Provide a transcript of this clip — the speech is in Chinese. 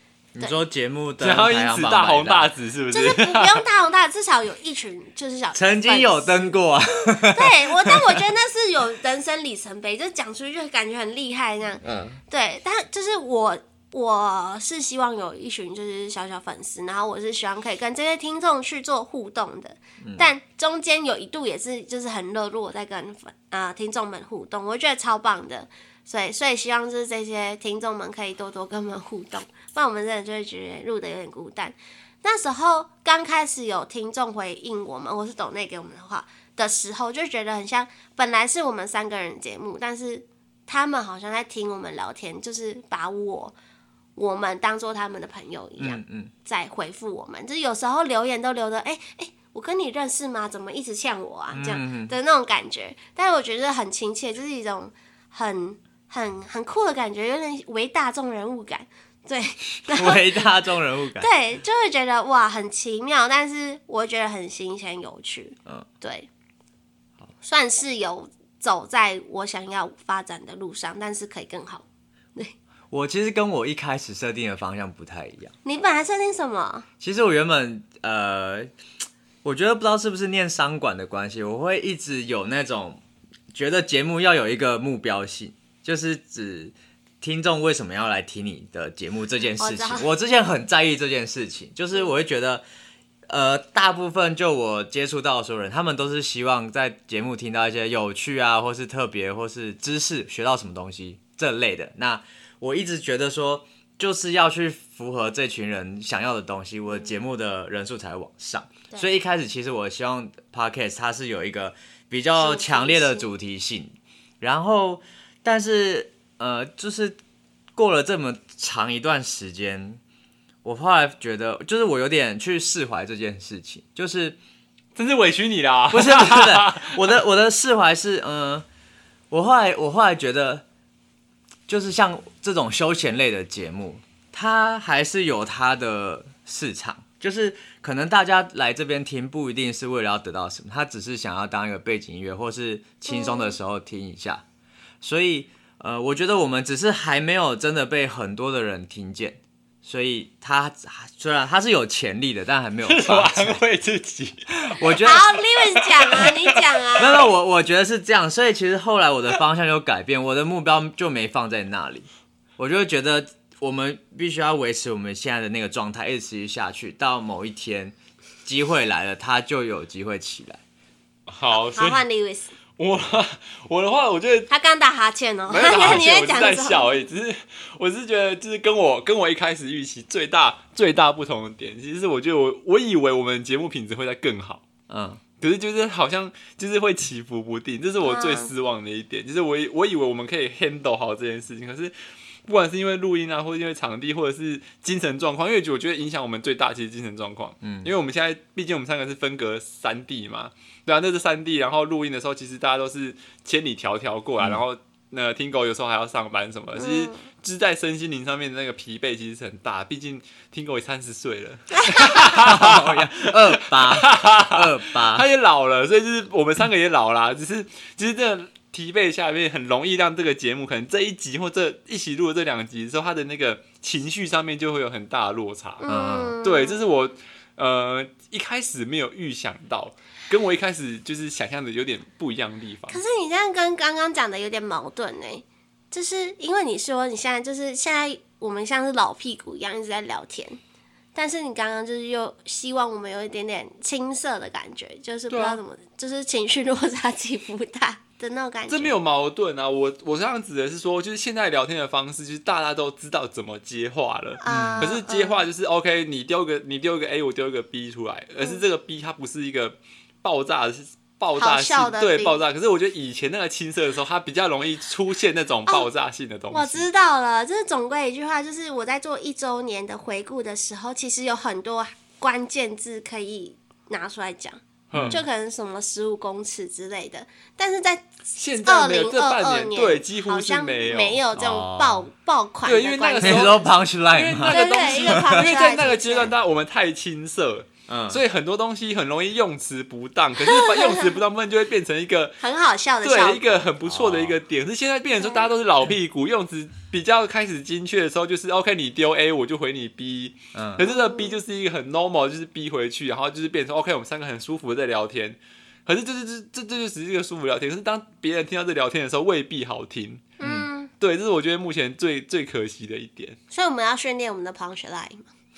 你说节目的然后因此大红大紫是不就是是？不不用大红大，至少有一群就是小曾经有粉登过啊，丝对我，但我觉得那是有人生里程碑，就讲出去就感觉很厉害那样。嗯，对，但就是我我是希望有一群就是小小粉丝，然后我是希望可以跟这些听众去做互动的。但中间有一度也是就是很热络，在跟粉啊、听众们互动，我觉得超棒的。所以所以希望就是这些听众们可以多多跟我们互动，不然我们真的就会觉得录的有点孤单。那时候刚开始有听众回应我们，或是抖内给我们的话的时候，就觉得很像本来是我们三个人节目，但是他们好像在听我们聊天，就是把我我们当做他们的朋友一样。嗯嗯，再回复我们，就是有时候留言都留的，哎、哎、我跟你认识吗？怎么一直呛我啊？嗯这样的那种感觉，但是我觉得很亲切，就是一种很很很酷的感觉，有点为大众人物感，对，然后 为大众人物感。对，就会觉得哇，很奇妙，但是我觉得很新鲜有趣，嗯，对，算是有走在我想要发展的路上，但是可以更好。我其实跟我一开始设定的方向不太一样。你本来设定什么？其实我原本呃，我觉得不知道是不是念商管的关系，我会一直有那种觉得节目要有一个目标性，就是指听众为什么要来听你的节目这件事情我知。道我之前很在意这件事情，就是我会觉得。呃，大部分就我接触到的所有人，他们都是希望在节目听到一些有趣啊，或是特别，或是知识，学到什么东西这类的。那我一直觉得说，就是要去符合这群人想要的东西，我的节目的人数才会往上。对所以一开始其实我希望 podcast 它是有一个比较强烈的主题性，然后但是呃，就是过了这么长一段时间，我后来觉得，就是我有点去释怀这件事情，就是真是委屈你啦！ 不是啊不 是，我的我的释怀是，嗯、我后来我后来觉得，就是像这种休闲类的节目，它还是有它的市场，就是可能大家来这边听不一定是为了要得到什么，他只是想要当一个背景音乐，或是轻松的时候听一下，所以。呃，我觉得我们只是还没有真的被很多的人听见，所以它虽然它是有潜力的，但还没有我发 展。安慰自己。我觉得好，Lewis 讲啊，你讲 没 啊，有，没有我我觉得是这样，所以其实后来我的方向有改变，我的目标就没放在那里，我就觉得我们必须要维持我们现在的那个状态，一直持续下去，到某一天机会来了，它就有机会起来。好，所好以换 Lewis。我我的话，我觉得他刚打哈欠哦、没有打 哈你欠，我在是讲在什么？笑而已。只是我是觉得，就是跟我跟我一开始预期最大最大不同的点，其实是我觉得我我以为我们节目品质会在更好，嗯，可是就是好像就是会起伏不定，这是我最失望的一点。就是我以我以为我们可以 handle 好这件事情，可是。不管是因为录音啊，或者因为场地，或者是精神状况，因为我觉得影响我们最大其实精神状况。嗯，因为我们现在毕竟我们三个是分隔三地嘛，对啊，那是三地。然后录音的时候，其实大家都是千里迢迢过来，然后那听狗有时候还要上班什么的，其实就是在身心灵上面的那个疲惫其实是很大。毕竟听狗也三十岁了，二 八二 八他，也老了，所以就是我们三个也老啦，只是其实这疲惫下面很容易让这个节目，可能这一集或这一起录的这两集之后，他的那个情绪上面就会有很大的落差。嗯对，这是我呃一开始没有预想到，跟我一开始就是想象的有点不一样的地方可。是你这样跟刚刚讲的有点矛盾呢、就是因为你说你现在就是现在我们像是老屁股一样一直在聊天，但是你刚刚就是又希望我们有一点点青涩的感觉，就是不对知啊道怎么，就是情绪落差起伏大的那种感觉。这没有矛盾啊，我我这样指的是说，就是现在聊天的方式，就是大家都知道怎么接话了。啊、嗯可是接话就是 OK，你丢个你丢个 A，我丢一个 B 出来，而是这个 B 它不是一个爆炸的爆炸性嗯好笑的对 B 爆炸。可是我觉得以前那个青涩的时候，它比较容易出现那种爆炸性的东呃我西。知道了，哦就是总归一句话，就是我在做一周年的回顾的时候，其实有很多关键字可以拿出来讲，嗯就可能什么十五公尺之类的，但是在现在二没有零这二半二年年对几乎好是像没有，没有这种哦爆、爆款的对因为那关个你键时候字说 punch 因为 line 吗？那个东对西，一个旁因为在那个白阶段，大家我们太青涩，嗯，所以很多东西很容易用词不当。 可是把用词不当，部分就会变成一个很好笑的效对，一果。个很不错的哦一个点是，现在变成嗯说大家都是老屁股，用词比较开始精确的时候，就是 OK，你丢 A 我就回你 B，嗯可是这个 B 就是一个很 normal，就是 B 回去，然后就是变成 OK，我们三个很舒服的在聊天。可是这这这这这就只是一个舒服聊天，可是当别人听到这聊天的时候，未必好听。嗯，对，这是我觉得目前最最可惜的一点。所以我们要训练我们的 punch line 嘛。